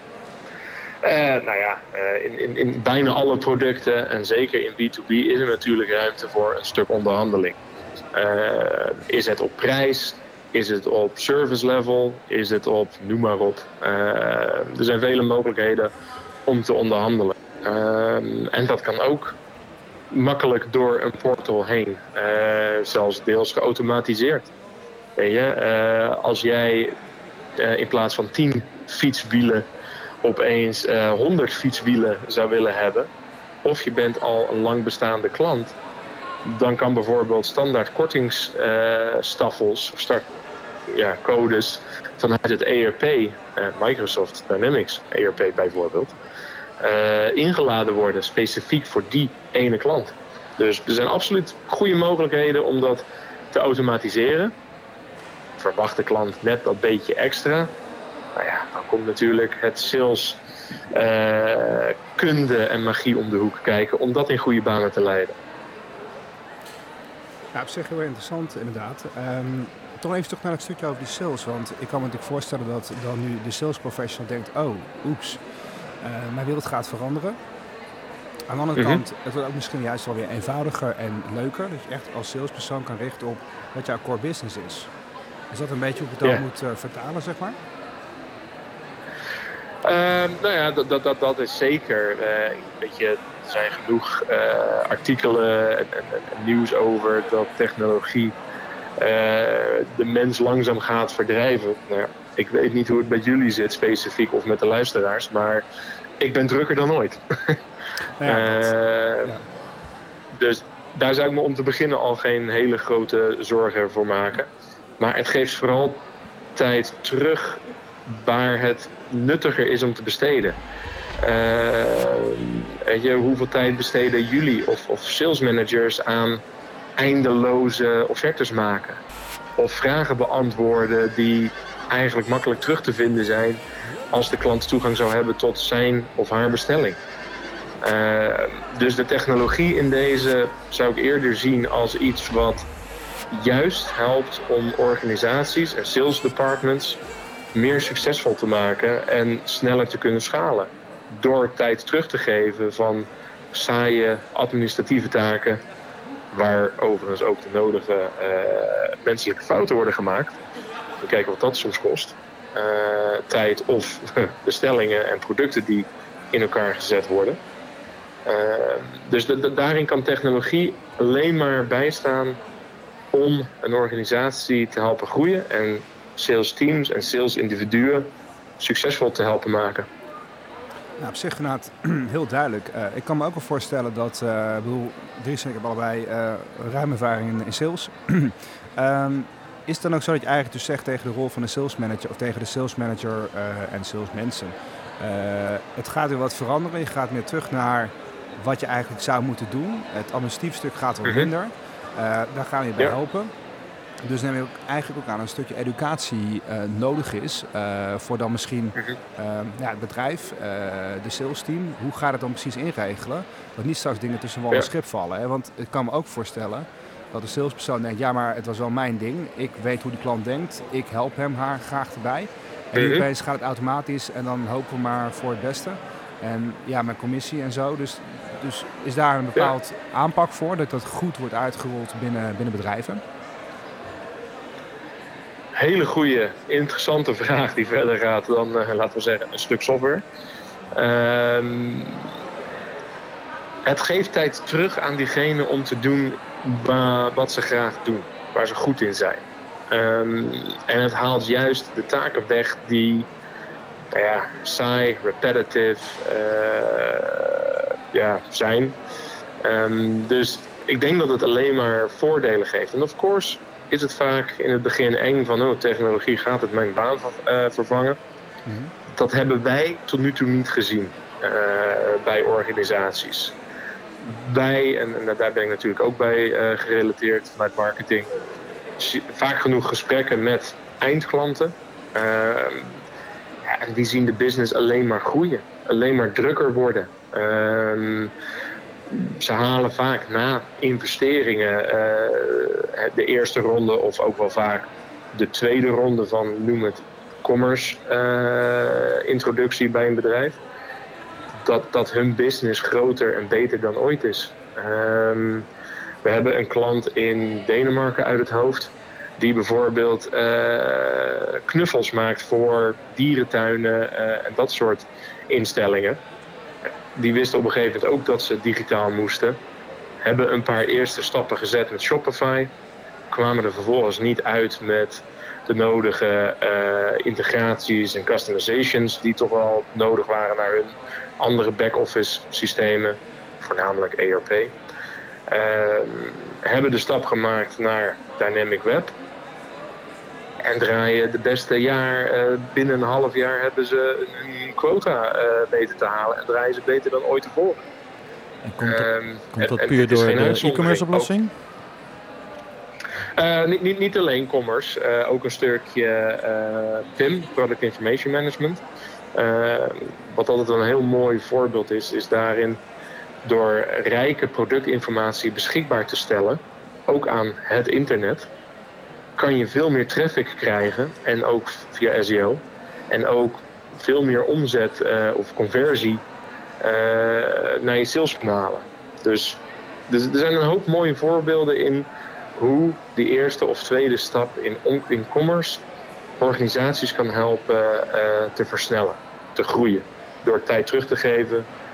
Uh, nou ja, uh, in, in, in, bijna alle producten en zeker in B2B is er natuurlijk ruimte voor een stuk onderhandeling. Uh, is het op prijs? Is het op service level? Is het op noem maar op? er zijn vele mogelijkheden om te onderhandelen. en dat kan ook makkelijk door een portal heen, zelfs deels geautomatiseerd. Weet je, als jij in plaats van 10 fietswielen opeens uh, 100 fietswielen zou willen hebben, of je bent al een lang bestaande klant, dan kan bijvoorbeeld standaard kortingsstaffels of start, ja, codes vanuit het ERP, uh, Microsoft Dynamics ERP bijvoorbeeld, uh, ingeladen worden specifiek voor die ene klant. Dus er zijn absoluut goede mogelijkheden om dat te automatiseren. Verwacht de klant net dat beetje extra, nou ja, dan komt natuurlijk het sales uh, kunde en magie om de hoek kijken om dat in goede banen te leiden. Ja, op zich heel interessant inderdaad. Um, toch even terug naar het stukje over die sales. Want ik kan me natuurlijk voorstellen dat dan nu de sales professional denkt... oh, oeps, uh, mijn wereld gaat veranderen. Aan de andere mm -hmm. kant, het wordt ook misschien juist wel weer eenvoudiger en leuker. Dat je echt als salespersoon kan richten op wat jouw core business is. Is dat een beetje hoe ik het dan moet uh, vertalen, zeg maar? Ehm, nou ja, dat, dat, dat, dat is zeker. Uh, weet je, er zijn genoeg uh, artikelen en, en, en, nieuws over dat technologie uh, de mens langzaam gaat verdrijven. Nou, ik weet niet hoe het met jullie zit, specifiek of met de luisteraars, maar ik ben drukker dan ooit. Ja, ja. Dus daar zou ik me om te beginnen al geen hele grote zorgen voor maken. Maar het geeft vooral tijd terug waar het nuttiger is om te besteden. Uh, je, hoeveel tijd besteden jullie of, of sales managers aan eindeloze offertes maken? Of vragen beantwoorden die eigenlijk makkelijk terug te vinden zijn als de klant toegang zou hebben tot zijn of haar bestelling. Uh, dus de technologie in deze zou ik eerder zien als iets wat juist helpt om organisaties en sales departments meer succesvol te maken en sneller te kunnen schalen. Door tijd terug te geven van saaie administratieve taken, waar overigens ook de nodige uh, menselijke fouten worden gemaakt. We kijken wat dat soms kost. Uh, tijd of bestellingen en producten die in elkaar gezet worden. Uh, dus daarin kan technologie alleen maar bijstaan om een organisatie te helpen groeien en sales teams en sales individuen succesvol te helpen maken. Nou, op zich inderdaad heel duidelijk. Uh, ik kan me ook wel voorstellen dat, uh, ik bedoel, Dries en ik hebben allebei uh, ruime ervaring in, in sales. um, is het dan ook zo dat je eigenlijk dus zegt tegen de rol van de sales manager of tegen de sales manager en salesmensen, het gaat weer wat veranderen. Je gaat meer terug naar wat je eigenlijk zou moeten doen. Het administratief stuk gaat wat minder. daar gaan we je bij ja. helpen. Dus neem ik eigenlijk ook aan een stukje educatie uh, nodig is uh, voor dan misschien uh, ja, het bedrijf, de sales team. Hoe gaat het dan precies inregelen? Dat niet straks dingen tussen wal en schip vallen. Hè? Want ik kan me ook voorstellen dat de salespersoon denkt, ja maar het was wel mijn ding. Ik weet hoe die klant denkt. Ik help hem, haar graag erbij. En nu opeens gaat het automatisch en dan hopen we maar voor het beste. En ja, mijn commissie en zo. Dus, dus is daar een bepaald ja. aanpak voor, dat dat goed wordt uitgerold binnen, binnen bedrijven? Hele goede, interessante vraag die verder gaat dan, uh, laten we zeggen, een stuk software. Uh, het geeft tijd terug aan diegene om te doen wat ze graag doen, waar ze goed in zijn. Um, en het haalt juist de taken weg die nou ja, saai, repetitive uh, ja, zijn. Um, dus ik denk dat het alleen maar voordelen geeft. En of course, is het vaak in het begin eng van oh, technologie gaat het mijn baan uh, vervangen. Mm -hmm. Dat hebben wij tot nu toe niet gezien uh, bij organisaties. Wij, en, en, daar ben ik natuurlijk ook bij uh, gerelateerd vanuit marketing, vaak genoeg gesprekken met eindklanten. Ja, en die zien de business alleen maar groeien, alleen maar drukker worden. Ehm, ze halen vaak na investeringen uh, de eerste ronde of ook wel vaak de tweede ronde van noem het commerce uh, introductie bij een bedrijf. Dat, dat hun business groter en beter dan ooit is. Um, we hebben een klant in Denemarken uit het hoofd. Die bijvoorbeeld uh, knuffels maakt voor dierentuinen en dat soort instellingen die wisten op een gegeven moment ook dat ze digitaal moesten. Hebben een paar eerste stappen gezet met Shopify. Kwamen er vervolgens niet uit met de nodige uh, integraties en customizations die toch wel nodig waren naar hun andere back-office systemen, voornamelijk ERP. Uh, hebben de stap gemaakt naar Dynamic Web. En draaien de beste jaar, uh, binnen een half jaar hebben ze een quota uh, weten te halen. En draaien ze beter dan ooit tevoren. En komt dat, um, komt dat en, puur door de e-commerce oplossing? Uh, niet, niet, niet alleen commerce, ook een stukje PIM, Product Information Management. wat altijd een heel mooi voorbeeld is, is daarin door rijke productinformatie beschikbaar te stellen, ook aan het internet, kan je veel meer traffic krijgen en ook via SEO. En ook veel meer omzet uh, of conversie uh, naar je saleskanalen. Dus, dus er zijn een hoop mooie voorbeelden in hoe die eerste of tweede stap in, in commerce organisaties kan helpen uh, te versnellen. te groeien. Door tijd terug te geven,